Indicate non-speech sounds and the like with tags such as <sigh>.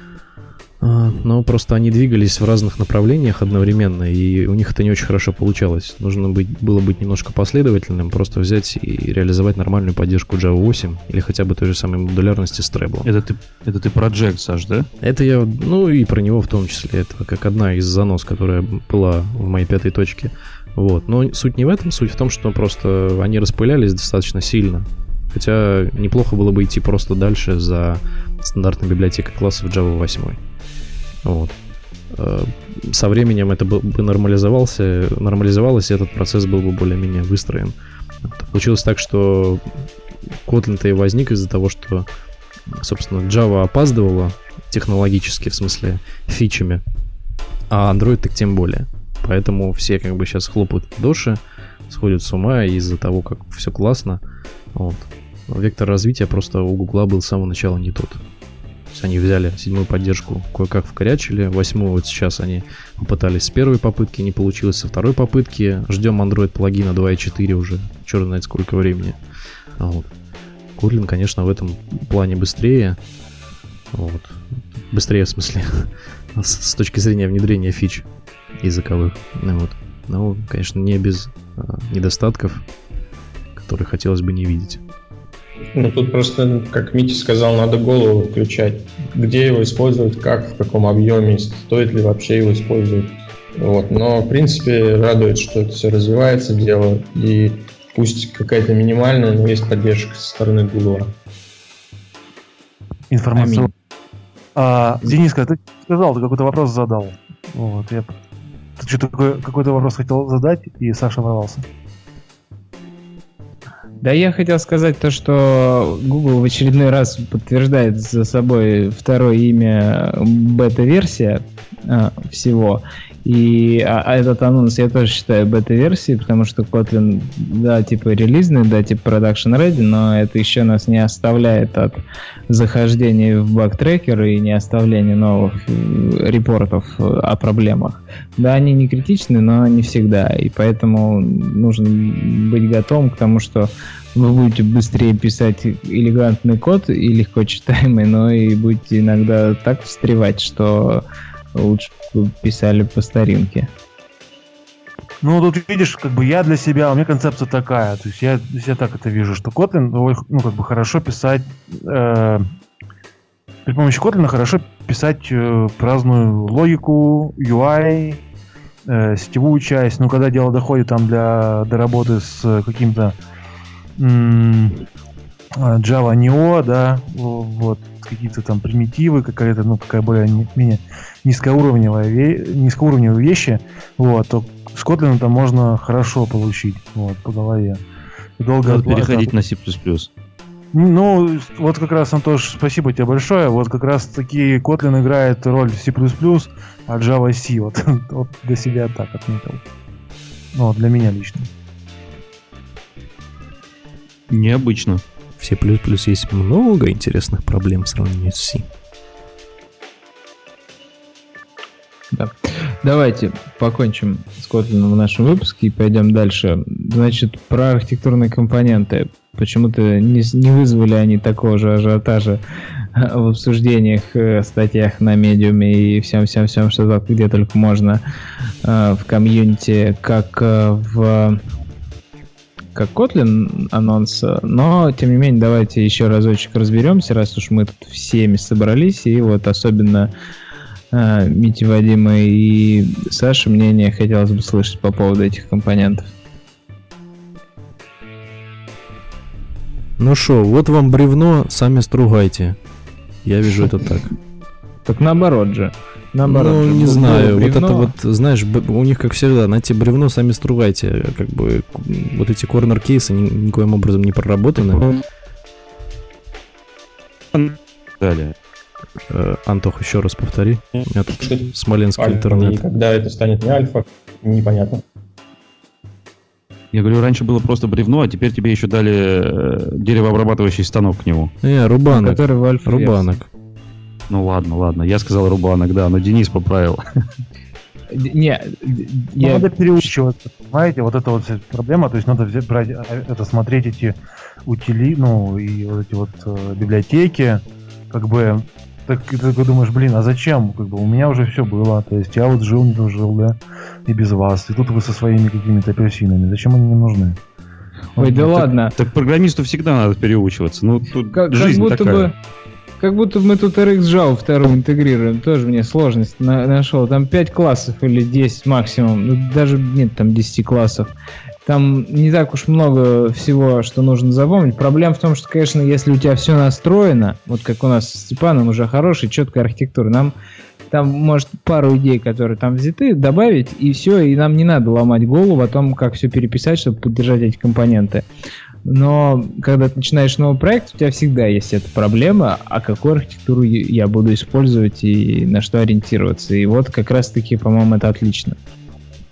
а, но просто они двигались в разных направлениях одновременно, и у них это не очень хорошо получалось. Нужно быть, было быть немножко последовательным, просто взять и реализовать нормальную поддержку Java 8 или хотя бы той же самой модулярности с Treble. Это ты, это ты про Jack, Саш, да? Это я, ну и про него в том числе, это как одна из занос, которая была в моей пятой точке. Вот. Но суть не в этом, суть в том, что просто они распылялись достаточно сильно. Хотя неплохо было бы идти просто дальше за стандартной библиотекой классов Java 8. Вот. Э, Со временем это бы нормализовался, нормализовалось, и этот процесс был бы более-менее выстроен. Получилось так, что Kotlin-то и возник из-за того, что, собственно, Java опаздывала технологически, в смысле, фичами, а Android так тем более. Поэтому все как бы сейчас хлопают в ладоши, сходят с ума из-за того, как все классно. Вот. Вектор развития просто у Гугла был с самого начала не тот. То есть они взяли седьмую поддержку, кое-как вкорячили, восьмую вот сейчас они попытались с первой попытки, не получилось со второй попытки. Ждем Android плагина 2.4 уже, черт знает сколько времени. Вот. Kotlin, конечно, в этом плане быстрее. Вот. Быстрее, в смысле, <laughs> с точки зрения внедрения фич языковых. Ну, вот. Но, конечно, не без а, недостатков, которые хотелось бы не видеть. Ну, тут просто, как Митя сказал, надо голову включать. Где его использовать, как, в каком объеме, стоит ли вообще его использовать. Вот. Но, в принципе, радует, что это все развивается, дело. И пусть какая-то минимальная, но есть поддержка со стороны Google. Информация. Аминь. А, Дениска, ты сказал, ты какой-то вопрос задал. Вот, я... Ты что такое, какой-то вопрос хотел задать, и Саша ворвался. Да, я хотел сказать то, что Google в очередной раз подтверждает за собой второе имя бета-версия а, всего. И а, а этот анонс я тоже считаю бета-версией, потому что Kotlin, да, типа релизный, да, типа production ready, но это еще нас не оставляет от захождения в баг-трекер и не оставления новых э, репортов э, о проблемах. Да, они не критичны, но не всегда. И поэтому нужно быть готовым к тому, что вы будете быстрее писать элегантный код и легко читаемый, но и будете иногда так встревать, что лучше писали по старинке. Ну, тут видишь, как бы я для себя, у меня концепция такая, то есть я себя так это вижу, что Kotlin, ну, как бы хорошо писать, э, при помощи Kotlin хорошо писать э, разную логику, UI, э, сетевую часть, но когда дело доходит там для, до работы с каким-то Java Neo, да, в- вот, какие-то там примитивы, какая-то, ну, такая более-менее низкоуровневая, низкоуровневые вещи, вот, то с Kotlin там можно хорошо получить, вот, по голове. Долго Надо переходить на C++. ну, вот как раз, Антош, спасибо тебе большое. Вот как раз таки Kotlin играет роль C++, а Java C. Вот, <laughs> вот для себя так отметил. Ну, для меня лично. Необычно. В C++ есть много интересных проблем в сравнении с C. Давайте покончим с Kotlin в нашем выпуске и пойдем дальше. Значит, про архитектурные компоненты. Почему-то не, не вызвали они такого же ажиотажа э, в обсуждениях, э, статьях на медиуме и всем-всем-всем, что где только можно э, в комьюнити, как в как Kotlin анонс, э, но тем не менее давайте еще разочек разберемся, раз уж мы тут всеми собрались, и вот особенно а, Мити, Вадима и Саши мнение хотелось бы слышать по поводу этих компонентов. Ну шо, вот вам бревно, сами стругайте. Я вижу это так. Так наоборот же. Наоборот ну, же. не знаю, вот это бревно, вот, знаешь, у них, как всегда, найти бревно, сами стругайте. Как бы вот эти корнер-кейсы ни- никоим образом не проработаны. Далее. Э, Антох, еще раз повтори. У меня тут смоленский альфа, интернет. когда это станет не альфа, непонятно. Я говорю, раньше было просто бревно, а теперь тебе еще дали э, деревообрабатывающий станок к нему. Э, рубанок, который в альфа рубанок. Ну ладно, ладно. Я сказал рубанок, да, но Денис поправил. Не, я... Надо переучиваться, понимаете? Вот это вот вся проблема, то есть надо взять, брать, а, это смотреть эти утили, ну, и вот эти вот э, библиотеки, как бы, так ты такой думаешь, блин, а зачем? Как бы у меня уже все было, то есть я вот жил, не жил, да, и без вас, и тут вы со своими какими-то апельсинами, зачем они мне нужны? Ой, да Ну, так- ладно. Так программисту всегда надо переучиваться. Ну, тут Как, как жизнь будто такая. бы как будто мы тут RxJava вторую интегрируем. Тоже мне сложность на- нашел. Там 5 классов или 10 максимум. Ну, даже нет там 10 классов. Там не так уж много всего, что нужно запомнить. Проблема в том, что, конечно, если у тебя все настроено, вот как у нас с Степаном уже хорошая, четкая архитектура, нам там, может, пару идей, которые там взяты, добавить, и все, и нам не надо ломать голову о том, как все переписать, чтобы поддержать эти компоненты. Но когда ты начинаешь новый проект, у тебя всегда есть эта проблема, а какую архитектуру я буду использовать и на что ориентироваться. И вот как раз-таки, по-моему, это отлично.